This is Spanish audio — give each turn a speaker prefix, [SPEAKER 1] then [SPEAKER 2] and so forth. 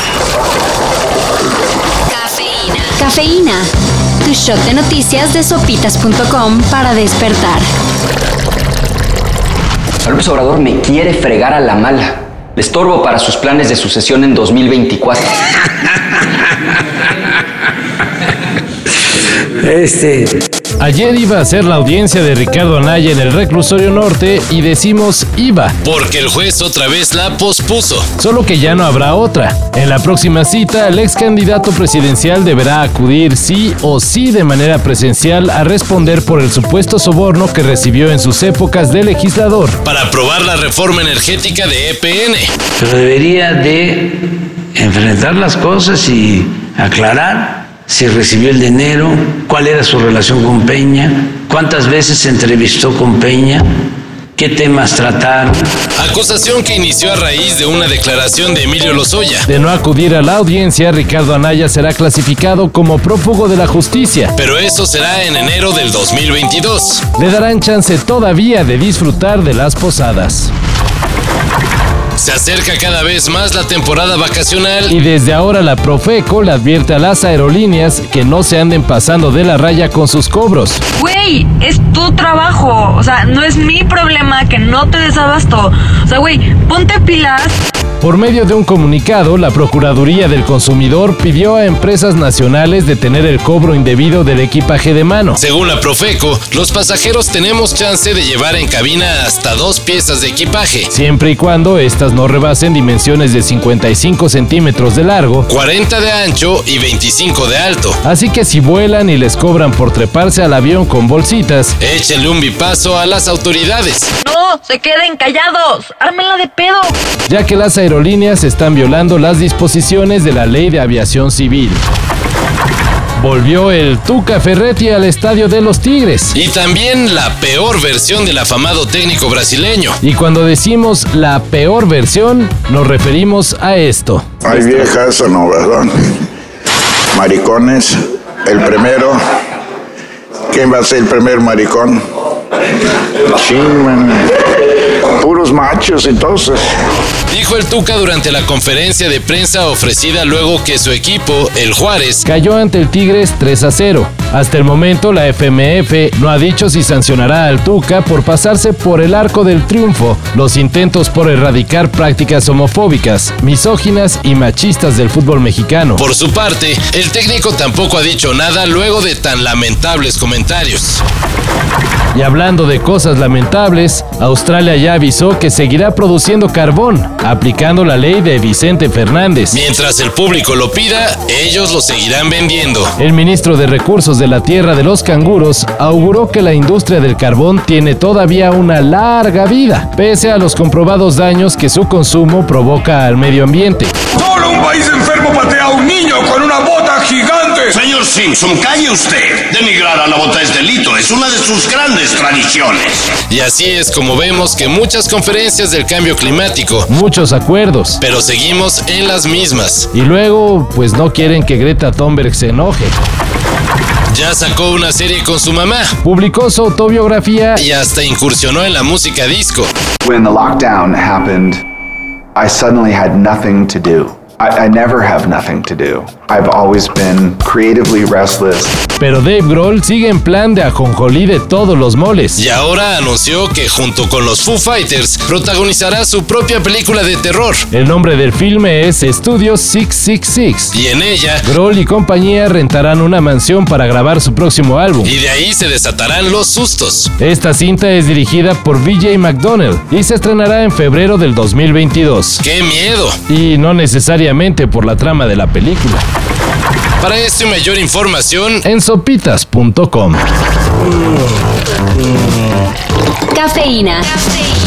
[SPEAKER 1] Cafeína. Cafeína. Tu shot de noticias de sopitas.com para despertar.
[SPEAKER 2] López Obrador me quiere fregar a la mala. Le estorbo para sus planes de sucesión en 2024.
[SPEAKER 3] Este.
[SPEAKER 4] Ayer iba a ser la audiencia de Ricardo Anaya en el reclusorio norte y decimos iba.
[SPEAKER 5] Porque el juez otra vez la pospuso.
[SPEAKER 4] Solo que ya no habrá otra. En la próxima cita, el ex candidato presidencial deberá acudir sí o sí de manera presencial a responder por el supuesto soborno que recibió en sus épocas de legislador.
[SPEAKER 5] Para aprobar la reforma energética de E EPN.
[SPEAKER 3] Pero debería de enfrentar las cosas y aclarar si recibió el dinero, cuál era su relación con Peña, cuántas veces se entrevistó con Peña, qué temas trataron.
[SPEAKER 5] Acusación que inició a raíz de una declaración de Emilio Lozoya.
[SPEAKER 4] De no acudir a la audiencia, Ricardo Anaya será clasificado como prófugo de la justicia.
[SPEAKER 5] Pero eso será en enero del 2022.
[SPEAKER 4] Le darán chance todavía de disfrutar de las posadas.
[SPEAKER 5] Se acerca cada vez más la temporada vacacional
[SPEAKER 4] y desde ahora la Profeco le advierte a las aerolíneas que no se anden pasando de la raya con sus cobros.
[SPEAKER 6] Güey, es tu trabajo, o sea, no es mi problema que no te desabasto. O sea, güey, ponte pilas.
[SPEAKER 4] Por medio de un comunicado, la Procuraduría del Consumidor pidió a empresas nacionales detener el cobro indebido del equipaje de mano.
[SPEAKER 5] Según la Profeco, los pasajeros tenemos chance de llevar en cabina hasta dos piezas de equipaje.
[SPEAKER 4] Siempre y cuando estas no rebasen dimensiones de 55 centímetros de largo,
[SPEAKER 5] 40 de ancho y 25 de alto.
[SPEAKER 4] Así que si vuelan y les cobran por treparse al avión con bolsitas,
[SPEAKER 5] échenle un bipaso a las autoridades.
[SPEAKER 6] No, se queden callados, ármenla de pedo.
[SPEAKER 4] Ya que las aerolíneas están violando las disposiciones de la ley de aviación civil. Volvió el Tuca Ferretti al estadio de los Tigres.
[SPEAKER 5] Y también la peor versión del afamado técnico brasileño.
[SPEAKER 4] Y cuando decimos la peor versión, nos referimos a esto.
[SPEAKER 7] Hay viejas o no, perdón. Maricones, el primero. ¿Quién va a ser el primer maricón? Sí, man. Puros machos entonces.
[SPEAKER 5] Dijo el Tuca durante la conferencia de prensa ofrecida luego que su equipo, el Juárez,
[SPEAKER 4] cayó ante el Tigres 3 a 0. Hasta el momento la FMF no ha dicho si sancionará al Tuca por pasarse por el arco del triunfo los intentos por erradicar prácticas homofóbicas, misóginas y machistas del fútbol mexicano.
[SPEAKER 5] Por su parte, el técnico tampoco ha dicho nada luego de tan lamentables comentarios.
[SPEAKER 4] Y hablando de cosas lamentables, Australia ya avisó que seguirá produciendo carbón, aplicando la ley de Vicente Fernández.
[SPEAKER 5] Mientras el público lo pida, ellos lo seguirán vendiendo.
[SPEAKER 4] El ministro de Recursos de la Tierra de los Canguros auguró que la industria del carbón tiene todavía una larga vida, pese a los comprobados daños que su consumo provoca al medio ambiente.
[SPEAKER 8] Solo un país enfermo patea a un niño con una bota gigante.
[SPEAKER 9] Señor Simpson, calle usted. Denigrar a la bota es delito, es una de sus grandes tradiciones.
[SPEAKER 5] Y así es como vemos que muchas conferencias del cambio climático,
[SPEAKER 4] muchos acuerdos,
[SPEAKER 5] pero seguimos en las mismas.
[SPEAKER 4] Y luego, pues no quieren que Greta Thunberg se enoje.
[SPEAKER 5] Ya sacó una serie con su mamá,
[SPEAKER 4] publicó su autobiografía
[SPEAKER 5] y hasta incursionó en la música disco.
[SPEAKER 10] When the lockdown happened, I suddenly had nothing to do. I, I, never have nothing to do. I've always been creatively restless.
[SPEAKER 4] Pero Dave Grohl sigue en plan de ajonjolí de todos los moles.
[SPEAKER 5] Y ahora anunció que junto con los Foo Fighters protagonizará su propia película de terror.
[SPEAKER 4] El nombre del filme es Studio 666.
[SPEAKER 5] Y en ella,
[SPEAKER 4] Grohl y compañía rentarán una mansión para grabar su próximo álbum.
[SPEAKER 5] Y de ahí se desatarán los sustos.
[SPEAKER 4] Esta cinta es dirigida por VJ McDonnell y se estrenará en febrero del 2022.
[SPEAKER 5] ¡Qué miedo!
[SPEAKER 4] Y no necesariamente por la trama de la película.
[SPEAKER 5] Para esto y mayor información
[SPEAKER 4] en sopitas.com.
[SPEAKER 1] Cafeína.